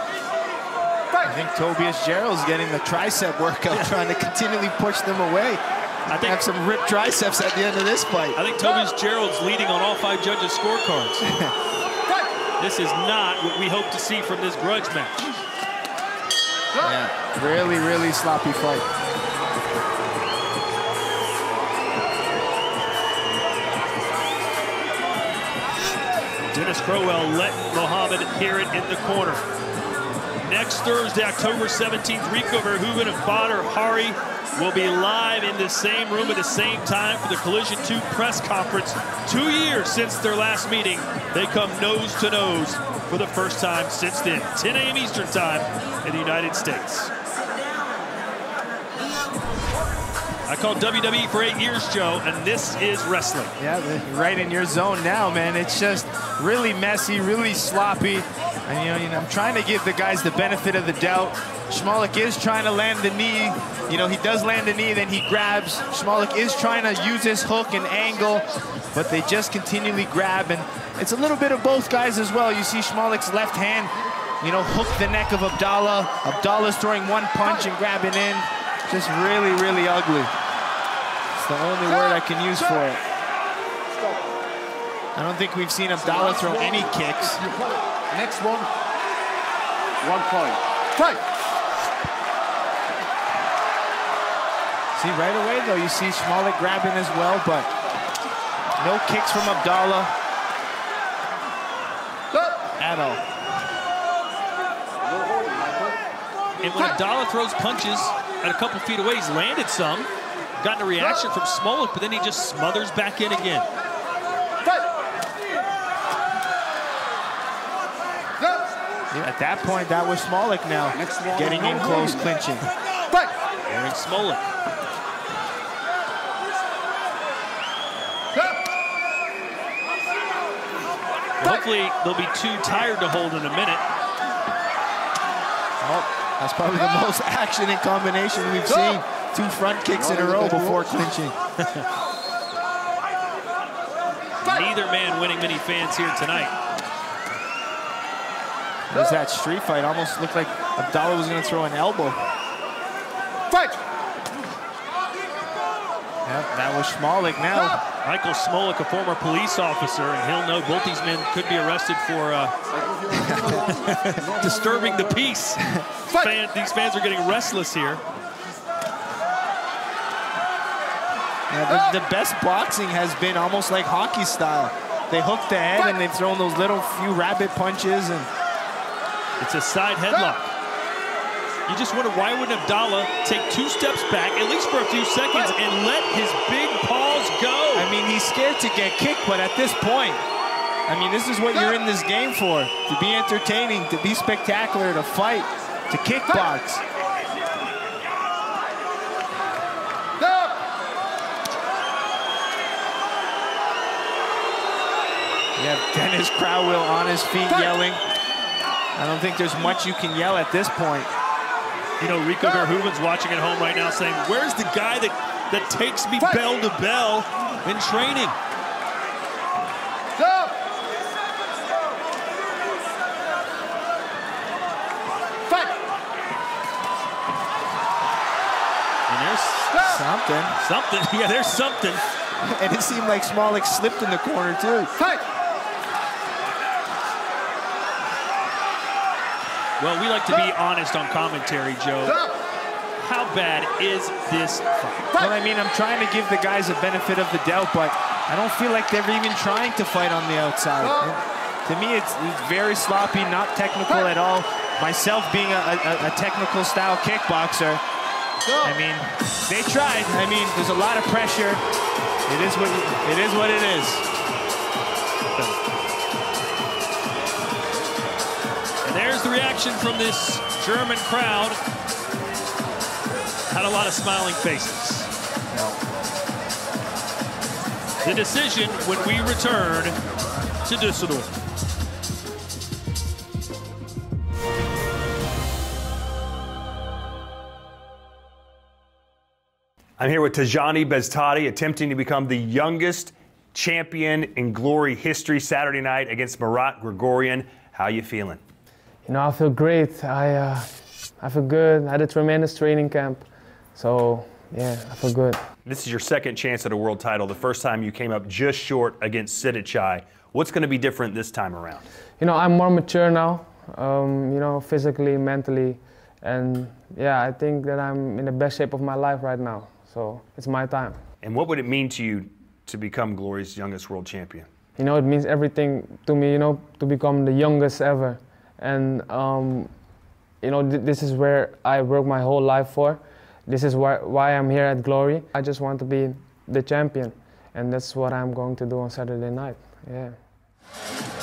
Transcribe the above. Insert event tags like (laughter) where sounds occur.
I think Tobias Gerald's getting the tricep workout, trying to continually push them away. I think, Have some ripped triceps at the end of this fight. I think Tobias Gerald's leading on all five judges' scorecards. (laughs) This is not what we hope to see from this grudge match. Yeah, really, really sloppy fight. Dennis Crowell let Mohammed hear it in the corner. Next Thursday, October 17th, Rico Verhoeven and Badr Hari will be live in the same room at the same time for the Collision 2 press conference. Two years since their last meeting, they come nose to nose for the first time since then. 10 a.m. Eastern Time in the United States. I called WWE for eight years, Joe, and this is wrestling. Yeah, right in your zone now, man. It's just really messy, really sloppy. And, you know, you know, I'm trying to give the guys the benefit of the doubt. Smolik is trying to land the knee. You know, he does land the knee, then he grabs. Smolik is trying to use his hook and angle, but they just continually grab. And it's a little bit of both guys as well. You see Smolik's left hand, you know, hook the neck of Abdallah. Abdallah's throwing one punch and grabbing in. Just really, really ugly. It's the only word I can use for it. I don't think we've seen Abdallah throw any kicks. Next one. One point. Fight! See, right away, though, you see Smolik grabbing as well, but no kicks from Abdallah at all. And when Abdallah throws punches at a couple feet away, he's landed some, gotten a reaction from Smolik, but then he just smothers back in again. At that point, that was Smolik now, getting in close, clinching. Aaron Smolik. Hopefully, they'll be too tired to hold in a minute. That's probably the most (laughs) action in combination we've seen. Two front kicks in a row before clinching. (laughs) Neither man winning many fans here tonight. There's that street fight. Almost looked like Abdallah was going to throw an elbow. Fight! Yep, that was Smolik now. Michael Smolik, a former police officer, and he'll know both these men could be arrested for uh, (laughs) disturbing the peace. Fan, these fans are getting restless here. Yeah, the, the best boxing has been almost like hockey style. They hook the head and they've thrown those little few rabbit punches and It's a side headlock. You just wonder why wouldn't Abdallah take two steps back, at least for a few seconds, and let his big paws go? I mean, he's scared to get kicked, but at this point, I mean, this is what you're in this game for. To be entertaining, to be spectacular, to fight, to kickbox. You have Dennis Crowell on his feet yelling. I don't think there's much you can yell at this point. You know, Rico Verhoeven's watching at home right now saying, where's the guy that, that takes me bell to bell in training? Fight! And there's Something. something. (laughs) Yeah, there's something. And it seemed like Smolik slipped in the corner, too. Well, we like to be honest on commentary, Joe. How bad is this fight? Well, I mean, I'm trying to give the guys a benefit of the doubt, but I don't feel like they're even trying to fight on the outside. To me, it's, it's very sloppy, not technical at all. Myself being a, a, a technical style kickboxer, I mean, they tried. I mean, there's a lot of pressure. It is what it is. What it is. Reaction from this German crowd. Had a lot of smiling faces. The decision when we return to Dusseldorf. I'm here with Tyjani Beztati, attempting to become the youngest champion in Glory history Saturday night against Marat Grigorian. How you feeling? You know, I feel great. I, uh, I feel good. I had a tremendous training camp. So, yeah, I feel good. This is your second chance at a world title. The first time you came up just short against Sitthichai. What's going to be different this time around? You know, I'm more mature now, um, you know, physically, mentally. And yeah, I think that I'm in the best shape of my life right now. So it's my time. And what would it mean to you to become Glory's youngest world champion? You know, it means everything to me, you know, to become the youngest ever. And, um, you know, th- this is where I worked my whole life for. This is why, why I'm here at Glory. I just want to be the champion. And that's what I'm going to do on Saturday night. Yeah.